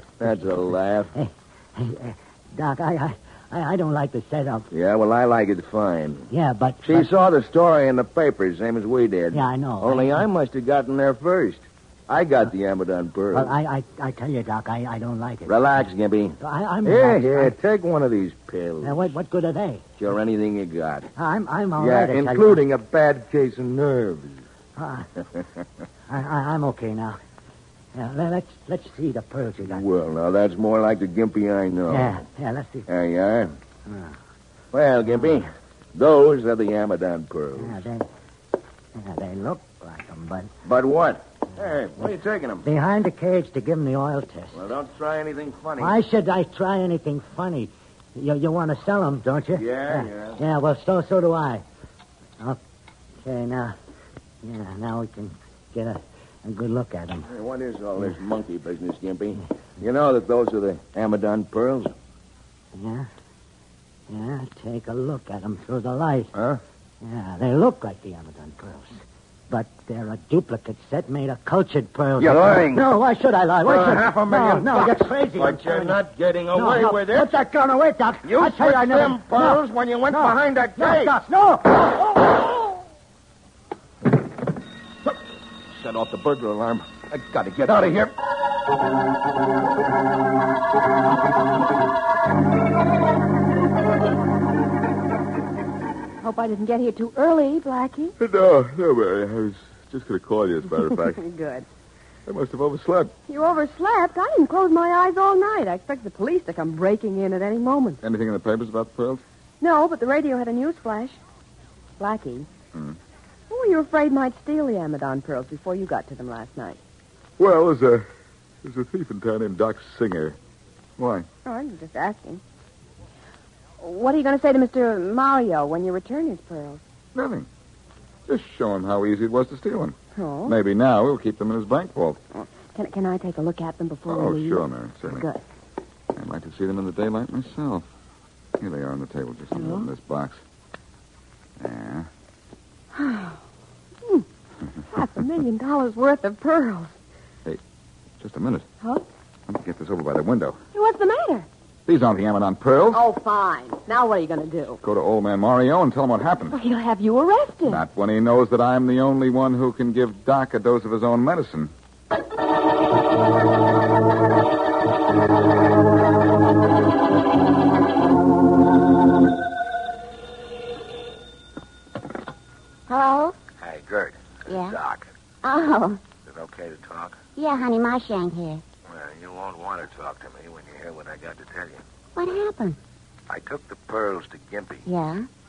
That's a laugh. Hey, uh, Doc, I, I, I, I don't like the setup. Yeah, well, I like it fine. Yeah, but... She but- saw the story in the papers, same as we did. Yeah, I know. Only I- I must have gotten there first. I got the Amadon pearl. Well, I, I, I tell you, Doc, I, I don't like it. Relax, Gimpy. I, I'm... Here, relaxed. here, take one of these pills. Now, what, what good are they? Cure anything you got. I'm, I'm all yeah, right, I tell you. including a bad case of nerves. Uh, I, I, I'm okay now. Yeah, le- let's let's see the pearls you got. Well, now that's more like the Gimpy I know. Yeah, yeah, let's see. There you are. Ah. Well, Gimpy, those are the Amadon pearls. Yeah, Uh, they, yeah, they look like them, but But what? Hey, where are you taking them? behind the cage to give them the oil test. Well, don't try anything funny. Why should I try anything funny? You, you want to sell them, don't you? Yeah, yeah. yeah. Yeah, well, so so do I. Okay, now, yeah, now we can get a, a good look at them. Hey, what is all this monkey business, Gimpy? You know that those are the Amadon pearls? Yeah, yeah. Take a look at them through the light. Huh? Yeah, they look like the Amazon pearls. But they're a duplicate set made of cultured pearls. You're lying. No, why should I lie? Why For should half a million No, no, bucks. you're crazy. But I'm you're telling you. not getting No, away no, with it. Put that gun away, Doc. You I tell you, I switched never... them pearls no. when you went no. behind that No, cage. Doc, no. Set off the burglar alarm. I gotta get out of here. Hope I didn't get here too early, Blackie. No, uh, no, Mary. I was just gonna call you, as a matter of fact. Good. I must have overslept. You overslept. I didn't close my eyes all night. I expect the police to come breaking in at any moment. Anything in the papers about the pearls? No, but the radio had a news flash. Blackie. Hmm. Who were you afraid might steal the Amadon pearls before you got to them last night? Well, there's a there's a thief in town named Doc Singer. Why? Oh, I'm just asking. What are you going to say to Mr. Mario when you return his pearls? Nothing. Just show him how easy it was to steal them. Oh. Maybe now we'll keep them in his bank vault. Can, can I take a look at them before Oh, we leave? sure, Mary. Certainly. Good. I'd like to see them in the daylight myself. Here they are on the table, just Hello? in this box. Yeah. Half Hmm. a million dollars worth of pearls. Just a minute. Huh? Let me get this over by the window. Hey, What's the matter? These aren't the Amadon pearls. Oh, fine. Now what are you going to do? Go to old man Mario and tell him what happened. Well, he'll have you arrested. Not when he knows that I'm the only one who can give Doc a dose of his own medicine. Hello? Hey, Gert. Yeah? Doc, Oh, is it okay to talk? yeah, honey, Marcia ain't here. Well, you won't want to talk to me when you hear what I got to tell you. What happened? I took the pearls to Gimpy. Yeah?